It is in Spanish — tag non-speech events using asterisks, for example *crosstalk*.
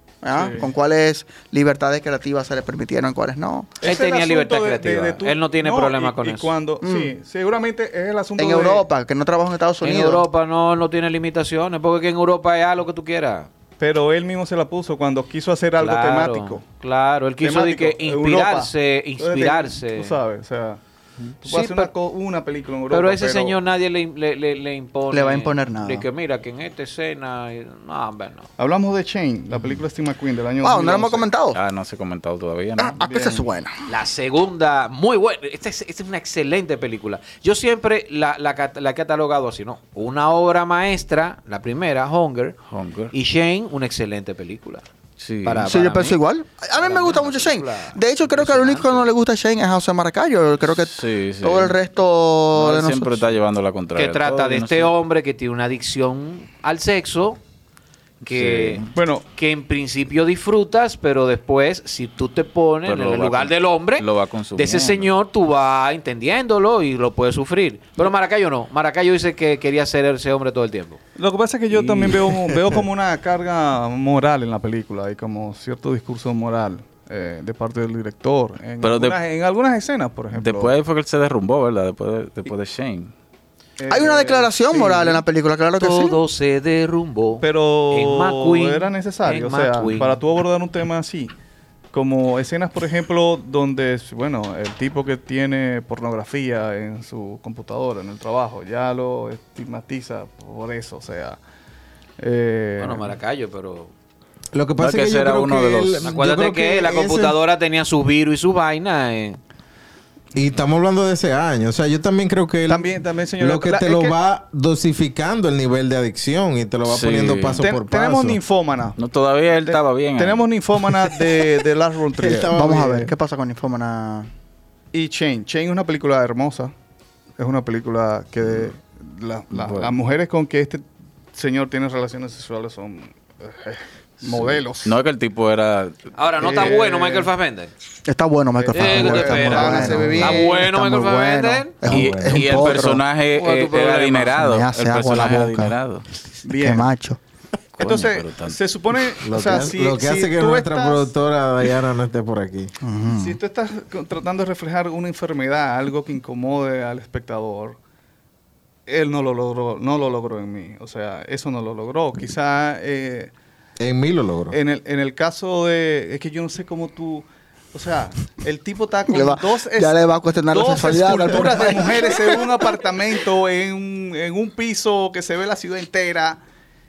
¿ah? Sí. con cuáles libertades creativas se le permitieron, cuáles no. Él Es el tenía asunto libertad de- de- creativa. de tu- Él no tiene problema y- con y eso. Cuando, Sí, seguramente es el asunto Mm. En de- Europa, que no trabaja en Estados Unidos. En Europa no, no tiene limitaciones, porque en Europa es lo que tú quieras. Pero él mismo se la puso cuando quiso hacer algo Claro, temático. Claro, él quiso de Temático, que Europa. inspirarse, Entonces, inspirarse. Tú sabes, o sea, tú Sí, puedes hacer una, pero- co- una película en Europa. pero ese señor nadie le, le, le- impone. Le va a imponer nada. De que mira, que en esta escena. eh, No, hombre, no. Hablamos de Chain, la película Steve McQueen del año Wow, no lo hemos 2011. comentado. Ah, no se ha comentado todavía, ¿no? Ah, ah, que esa es buena. La segunda, muy buena. Esta es, esta es una excelente película. Yo siempre la, la cat- la he catalogado así, ¿no? Una obra maestra, la primera, Hunger, Hunger. y Shane, una excelente película. Sí. para- Sí, yo mí- pienso igual. A mí para me mí gusta es una mucho Shane. película De hecho, creo que lo único que no le gusta a Shane es José Maracayo. Creo que Sí, sí. todo el resto No, él de siempre nosotros. está llevando la contraria. que trata Todo, de no este sé. hombre que tiene una adicción al sexo que, Sí. Bueno, que en principio disfrutas, pero después si tú te pones Pero Pues en lo el va lugar con- del hombre, lo va de ese consumiendo. señor, tú vas entendiéndolo y lo puedes sufrir. Pero Maracayo no. Maracayo dice que quería ser ese hombre todo el tiempo. lo que pasa es que yo también veo, veo *laughs* como una carga moral en la película y como cierto discurso moral eh, de parte del director. En, Pero de- algunas, en algunas escenas, por ejemplo. Después ahí fue que él se derrumbó, ¿verdad? Después de, después de Shane. Eh, Hay una declaración sí. moral en la película, claro que sí. todo se derrumbó. Pero en McQueen, era necesario, en o sea, McQueen. para tú abordar un tema así, como escenas, por ejemplo, donde, bueno, el tipo que tiene pornografía en su computadora, en el trabajo, ya lo estigmatiza por eso, o sea... eh, bueno, Maracayo, pero... Lo que pasa que es que ese yo era creo uno que de los- él- yo Acuérdate creo que, la ese- computadora tenía su virus y su vaina. eh. Y estamos hablando de ese año. O sea, yo también creo que él- También- también, señor, lo que la- te es lo que- va dosificando el nivel de adicción y te lo va Sí. poniendo paso ten- por paso. tenemos ninfómana. No, todavía él estaba bien. ahí. Tenemos ninfómana de, de Lars von Trier. Él estaba- Vamos a bien. ver, ¿qué pasa con Infomana? Y Chain. Chain es una película hermosa. Es una película que de- Mm. la- la- Bueno. las mujeres con que este señor tiene relaciones sexuales son eh, modelos. No es que el tipo era... Ahora, ¿no está Eh, bueno Michael Fassbender? Está bueno, Michael Eh, Fassbender, te está muy espera. bueno. Se ve bien. Está bueno, muy Michael Fassbender. Es un- ¿eh? Y, es un y el potro. personaje ¿Cuál es eh, tu era problema? adinerado. Me hace el agua la personaje era boca. adinerado. Qué macho. Entonces, Coño, pero tan- se supone, Lo o que, sea, hace- si, lo que si hace que tú nuestra Mm. estás- productora Dayana no esté por aquí. si tú estás con- tratando de reflejar una enfermedad, algo que incomode al espectador, él no lo logró, no lo logró en mí. O sea, eso no lo Mm. logró. Quizá eh, En mí lo logró. en, el, en el caso de. Es que yo no sé cómo tú. O sea, el tipo está con Le va- dos, es- ya le va a cuestionar la dos sexualidad al esculturas pobre. de mujeres en *laughs* un apartamento, en un, en un piso que se ve la ciudad entera.